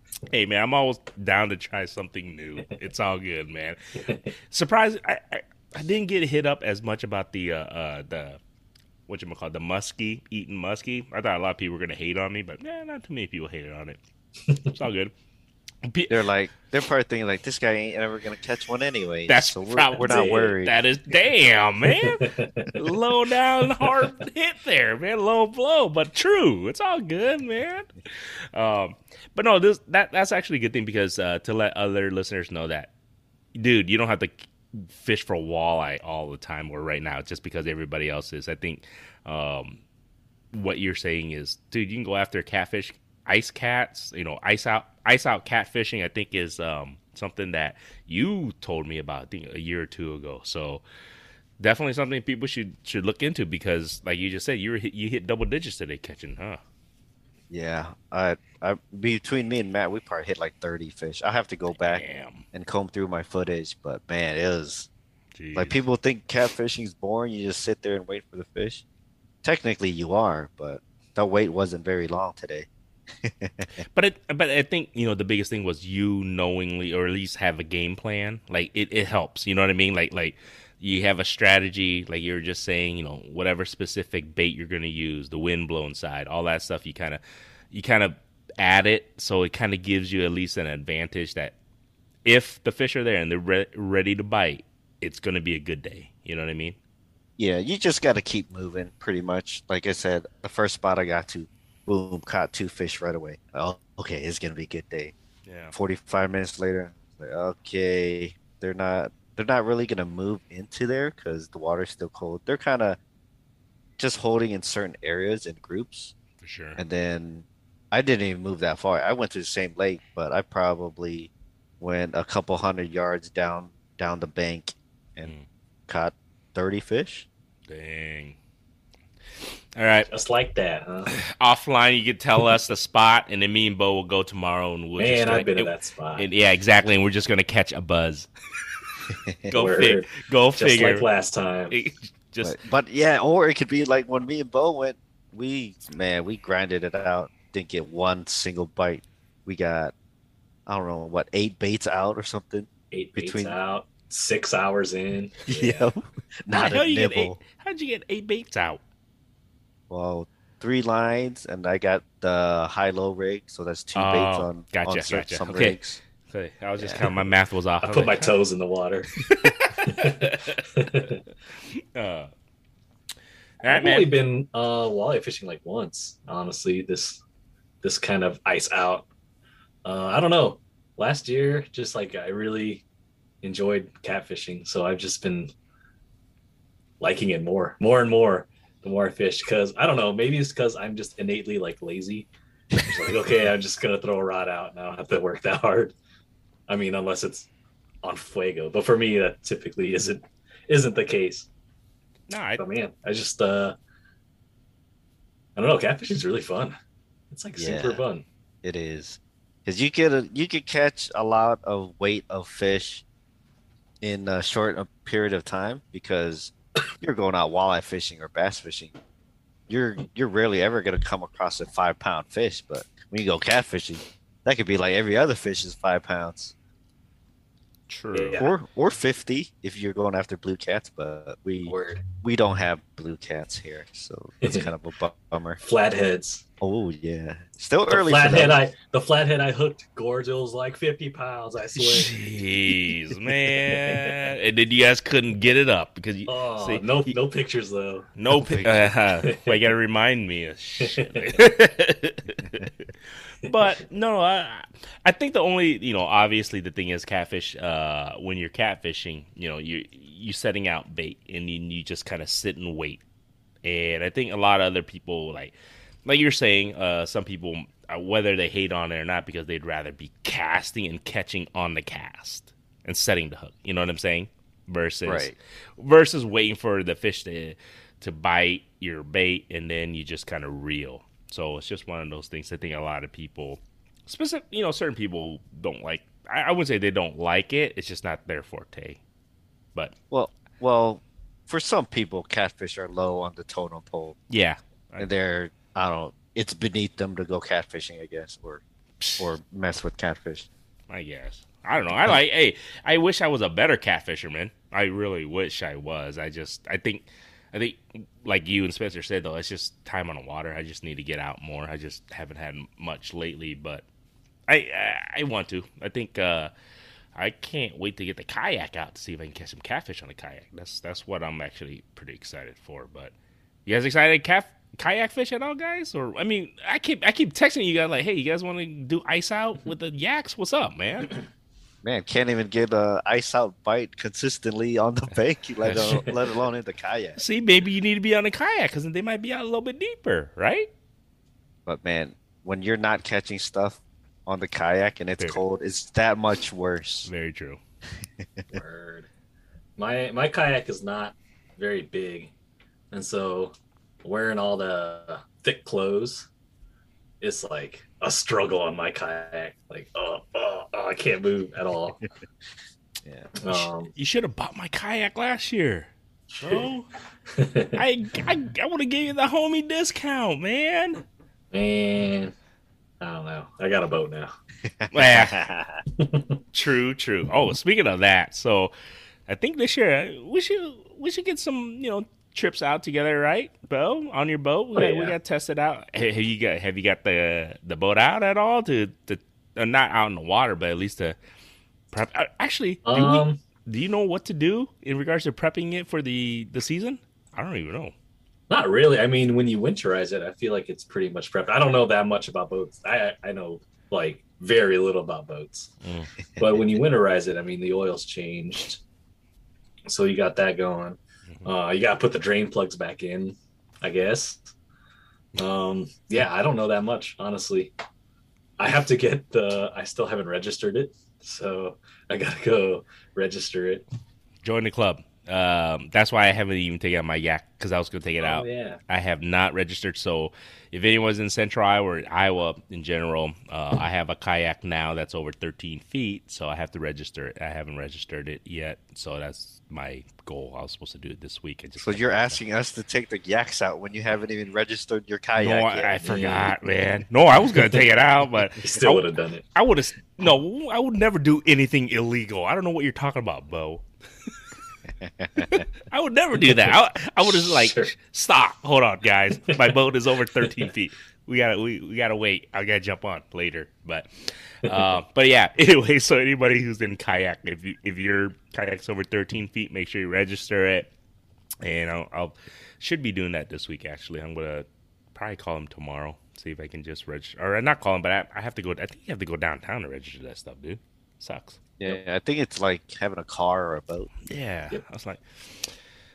Hey, man, I'm always down to try something new. It's all good, man. Surprise! I, I I didn't get hit up as much about the uh, uh the what you call the muskie eating muskie. I thought a lot of people were gonna hate on me, but yeah, not too many people hated on it. It's all good. They're like they're probably thinking like this guy ain't ever gonna catch one anyway. That's so we're, probably we're not worried. That is damn, man. Low down hard hit there, man. Low blow, but true. It's all good, man. Um, but no, this that that's actually a good thing because uh, to let other listeners know that, dude, you don't have to fish for walleye all the time or right now just because everybody else is. I think um, what you're saying is, dude, you can go after catfish, ice cats. You know, ice out, ice out catfishing. I think is um, something that you told me about. I think a year or two ago. So definitely something people should should look into because, like you just said, you were hit, you hit double digits today catching, huh? Yeah, I, I between me and Matt, we probably hit like thirty fish. I have to go back Damn. and comb through my footage, but man, it was Jeez. like people think catfishing is boring. You just sit there and wait for the fish. Technically, you are, but the wait wasn't very long today. But it, but I think you know the biggest thing was you knowingly or at least have a game plan. Like it, it helps. You know what I mean? Like like you have a strategy. Like you're just saying, you know, whatever specific bait you're going to use, the wind blown side, all that stuff. You kind of you kind of add it, so it kind of gives you at least an advantage that if the fish are there and they're re- ready to bite, it's going to be a good day. You know what I mean? Yeah, you just got to keep moving, pretty much. Like I said, the first spot I got to, boom, caught two fish right away. Oh, okay, it's gonna be a good day. Yeah. 45 minutes later like okay they're not they're not really going to move into there because the water's still cold they're kind of just holding in certain areas in groups For sure. and then i didn't even move that far i went to the same lake but i probably went a couple hundred yards down down the bank and Mm. caught 30 fish Dang. All right. Just like that, huh? Offline, you could tell us the spot, and then me and Bo will go tomorrow, and we'll just Man, I've been to that spot. and- yeah, exactly. And we're just gonna catch a buzz. Go Word. fig- Go Just figure. like last time. just but, but yeah or it could be like when me and bo went we man we grinded it out didn't get one single bite we got i don't know what eight baits out or something Eight between- baits out, six hours in. yeah not a you get eight? nibble How'd you get eight baits out? Well three lines and i got the high-low rig so that's two baits Oh, on, gotcha, on cer- gotcha. some Okay. rigs Okay, I was just Yeah. kind of my math was off. I was put my toes in the water. uh, all I've right, only been uh, walleye fishing like once, honestly. This this kind of ice out. Uh, I don't know. Last year, just like I really enjoyed catfishing, so I've just been liking it more, more and more the more fish. Because I don't know, maybe it's because I'm just innately like lazy, It's like, okay, I'm just gonna throw a rod out and I don't have to work that hard. I mean, unless it's on fuego. But for me, that typically isn't isn't the case. No, I, But man, I just uh I don't know, catfishing is really fun. It's like super fun. It is because you get a you could catch a lot of weight of fish in a short period of time because you're going out walleye fishing or bass fishing. You're you're rarely ever gonna come across a five pound fish, but when you go catfishing, that could be like every other fish is five pounds true. Yeah. or or fifty if you're going after blue cats. But we Word. we don't have blue cats here, so it's kind of a bummer. Flatheads. Oh yeah, still The early. Flathead. I the flathead I hooked, Gorge, it was like fifty pounds, I swear. Jeez, man. and then you guys couldn't get it up because you Oh, see, no he- no pictures though. no. pictures. Uh, well, you got to remind me of shit. but no, I, I think the only you know obviously the thing is catfish. Uh, when you're catfishing, you know you you setting out bait and you, you just kind of sit and wait. And I think a lot of other people like like you're saying, uh, some people uh, whether they hate on it or not because they'd rather be casting and catching on the cast and setting the hook. You know what I'm saying? Versus Right. versus waiting for the fish to to bite your bait and then you just kind of reel. So it's just one of those things. I think a lot of people, specific, you know, certain people don't like. I, I wouldn't say they don't like it. It's just not their forte. But Well, well, for some people, catfish are low on the totem pole, yeah, and they're I don't. It's beneath them to go catfishing, I guess, or or mess with catfish. I guess. I don't know. I like. hey, I wish I was a better catfisherman. I really wish I was. I just. I think. I think, like you and Spencer said, though, it's just time on the water. I just need to get out more. I just haven't had much lately, but I I, I want to. I think uh, I can't wait to get the kayak out to see if I can catch some catfish on the kayak. That's that's what I'm actually pretty excited for. But you guys excited cat kayak fish at all, guys? Or I mean, I keep I keep texting you guys like, hey, you guys want to do ice out with the yaks? What's up, man? Man, can't even get a ice out bite consistently on the bank, let alone, let alone in the kayak. See, maybe you need to be on a kayak because they might be out a little bit deeper, right? But man, when you're not catching stuff on the kayak and it's Dude. cold, it's that much worse. Very true. Word. My my kayak is not very big, and so wearing all the thick clothes, it's like a struggle on my kayak. Like, oh, oh, oh I can't move at all. Yeah. Um, You should have bought my kayak last year, bro. I I, I would have gave you the homie discount, man. man, I don't know. I got a boat now. True, true. Oh, speaking of that, so I think this year uh, we should we should get some you know trips out together, right, Bo? On your boat, we Oh, got we got to test it out. Have you got have you got the the boat out at all to to uh, not out in the water, but at least to prep? uh, Actually, do, we, Um, do you know what to do in regards to prepping it for the the season? I don't even know. not really. I mean, when you winterize it, I feel like it's pretty much prepped. I don't know that much about boats. I I know like very little about boats. Mm. but when you winterize it, I mean, the oil's changed, so you got that going. Uh, you got to put the drain plugs back in, I guess. Um, yeah, I don't know that much, honestly. I have to get the. I still haven't registered it, so I gotta go register it. Join the club. Um, that's why I haven't even taken out my yak because I was going to take it out. Oh yeah, I have not registered. So if anyone's in Central Iowa or Iowa in general, uh, I have a kayak now that's over 13 feet. So I have to register it. I haven't registered it yet. So that's my goal. I was supposed to do it this week. Just so you're asking us to take the yaks out when you haven't even registered your kayak No, I, yet. I forgot, man. No, I was gonna take it out, but you still I- would have done it. I would have. No, I would never do anything illegal. I don't know what you're talking about, Bo. I would never do that. I, I would have like Sure. stop. Hold on, guys. My boat is over 13 feet. We gotta we, we gotta wait. I gotta jump on later. But uh, but yeah. Anyway, so anybody who's in kayak, if you if your kayak's over 13 feet, make sure you register it. And I'll, I'll should be doing that this week. Actually, I'm gonna probably call him tomorrow. See if I can just register, or not call him, but I, I have to go. I think you have to go downtown to register that stuff, dude. Sucks. Yeah, I think it's like having a car or a boat. Yeah. Yep. I was like,